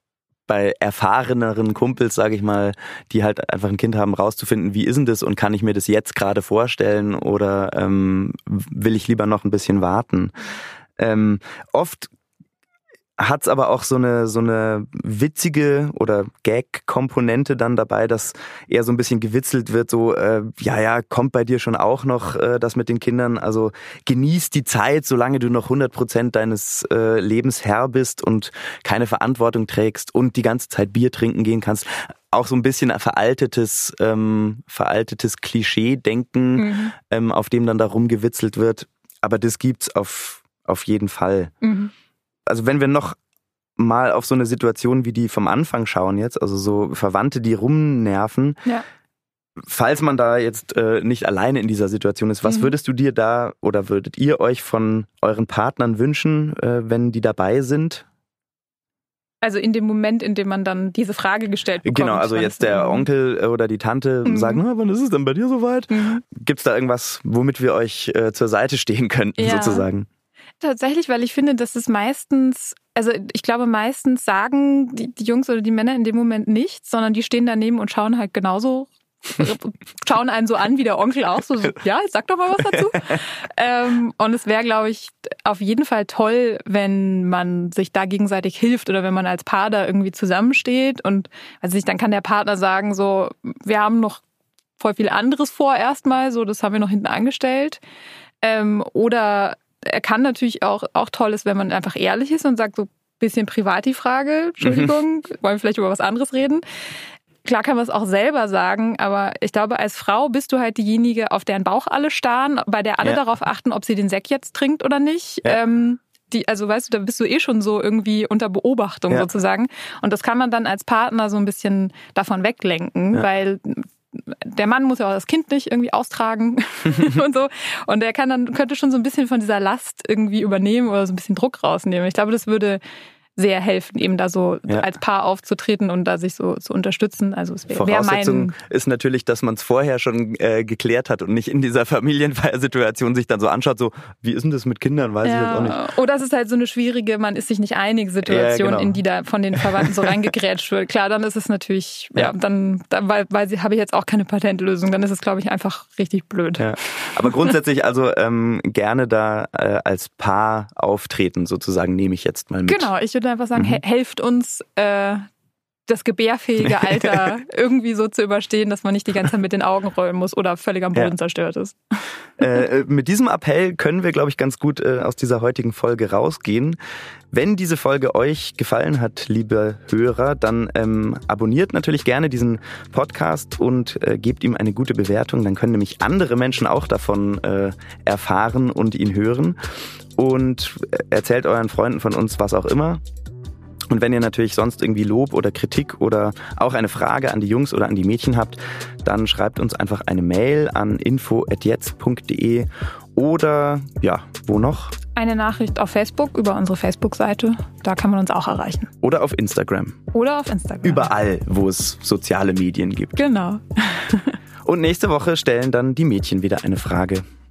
bei erfahreneren Kumpels, sage ich mal, die halt einfach ein Kind haben, rauszufinden, wie ist denn das und kann ich mir das jetzt gerade vorstellen oder ähm, will ich lieber noch ein bisschen warten. Ähm, oft hat es aber auch so eine, so eine witzige oder Gag-Komponente dann dabei, dass eher so ein bisschen gewitzelt wird, so, äh, ja, ja, kommt bei dir schon auch noch äh, das mit den Kindern. Also genieß die Zeit, solange du noch 100 Prozent deines äh, Lebens Herr bist und keine Verantwortung trägst und die ganze Zeit Bier trinken gehen kannst. Auch so ein bisschen veraltetes, ähm, veraltetes Klischee-Denken, mhm. ähm, auf dem dann da rumgewitzelt wird. Aber das gibt's auf, auf jeden Fall. Mhm also wenn wir noch mal auf so eine Situation wie die vom Anfang schauen jetzt, also so Verwandte, die rumnerven, ja. falls man da jetzt äh, nicht alleine in dieser Situation ist, was mhm. würdest du dir da oder würdet ihr euch von euren Partnern wünschen, äh, wenn die dabei sind? Also in dem Moment, in dem man dann diese Frage gestellt bekommt. Genau, also jetzt der Onkel oder die Tante mhm. sagen, wann ist es denn bei dir soweit? Mhm. Gibt es da irgendwas, womit wir euch äh, zur Seite stehen könnten, ja. sozusagen? Tatsächlich, weil ich finde, dass es meistens, also ich glaube, meistens sagen die, die Jungs oder die Männer in dem Moment nichts, sondern die stehen daneben und schauen halt genauso schauen einen so an wie der Onkel auch so, ja, sag doch mal was dazu. ähm, und es wäre, glaube ich, auf jeden Fall toll, wenn man sich da gegenseitig hilft oder wenn man als Paar da irgendwie zusammensteht und also ich, dann kann der Partner sagen so, wir haben noch voll viel anderes vor erstmal, so das haben wir noch hinten angestellt. Ähm, oder er kann natürlich auch, auch toll ist, wenn man einfach ehrlich ist und sagt so bisschen privat die Frage, Entschuldigung, mhm. wollen wir vielleicht über was anderes reden. Klar kann man es auch selber sagen, aber ich glaube, als Frau bist du halt diejenige, auf deren Bauch alle starren, bei der alle ja. darauf achten, ob sie den Sekt jetzt trinkt oder nicht. Ja. Ähm, die, also weißt du, da bist du eh schon so irgendwie unter Beobachtung ja. sozusagen. Und das kann man dann als Partner so ein bisschen davon weglenken, weil der Mann muss ja auch das Kind nicht irgendwie austragen und so. Und der kann dann, könnte schon so ein bisschen von dieser Last irgendwie übernehmen oder so ein bisschen Druck rausnehmen. Ich glaube, das würde sehr helfen, eben da so ja. als Paar aufzutreten und da sich so zu unterstützen. Also es wäre wär mein ist natürlich, dass man es vorher schon äh, geklärt hat und nicht in dieser Familienfeiersituation sich dann so anschaut, so wie ist denn das mit Kindern, weiß ja. ich jetzt auch nicht. Oder es ist halt so eine schwierige, man ist sich nicht einig Situation, ja, genau. in die da von den Verwandten so reingegrätscht wird. Klar, dann ist es natürlich, ja, dann, dann weil, weil sie habe ich jetzt auch keine Patentlösung, dann ist es glaube ich einfach richtig blöd. Aber grundsätzlich also ähm, gerne da äh, als Paar auftreten sozusagen nehme ich jetzt mal mit. Genau, ich würde einfach sagen, mhm. helft uns, äh, das gebärfähige Alter irgendwie so zu überstehen, dass man nicht die ganze Zeit mit den Augen rollen muss oder völlig am Boden ja. zerstört ist. Äh, äh, mit diesem Appell können wir, glaube ich, ganz gut äh, aus dieser heutigen Folge rausgehen. Wenn diese Folge euch gefallen hat, liebe Hörer, dann ähm, abonniert natürlich gerne diesen Podcast und äh, gebt ihm eine gute Bewertung. Dann können nämlich andere Menschen auch davon äh, erfahren und ihn hören. Und äh, erzählt euren Freunden von uns was auch immer. Und wenn ihr natürlich sonst irgendwie Lob oder Kritik oder auch eine Frage an die Jungs oder an die Mädchen habt, dann schreibt uns einfach eine Mail an info@jetzt.de oder ja, wo noch? Eine Nachricht auf Facebook über unsere Facebook-Seite. Da kann man uns auch erreichen. Oder auf Instagram. Oder auf Instagram. Überall, wo es soziale Medien gibt. Genau. Und nächste Woche stellen dann die Mädchen wieder eine Frage.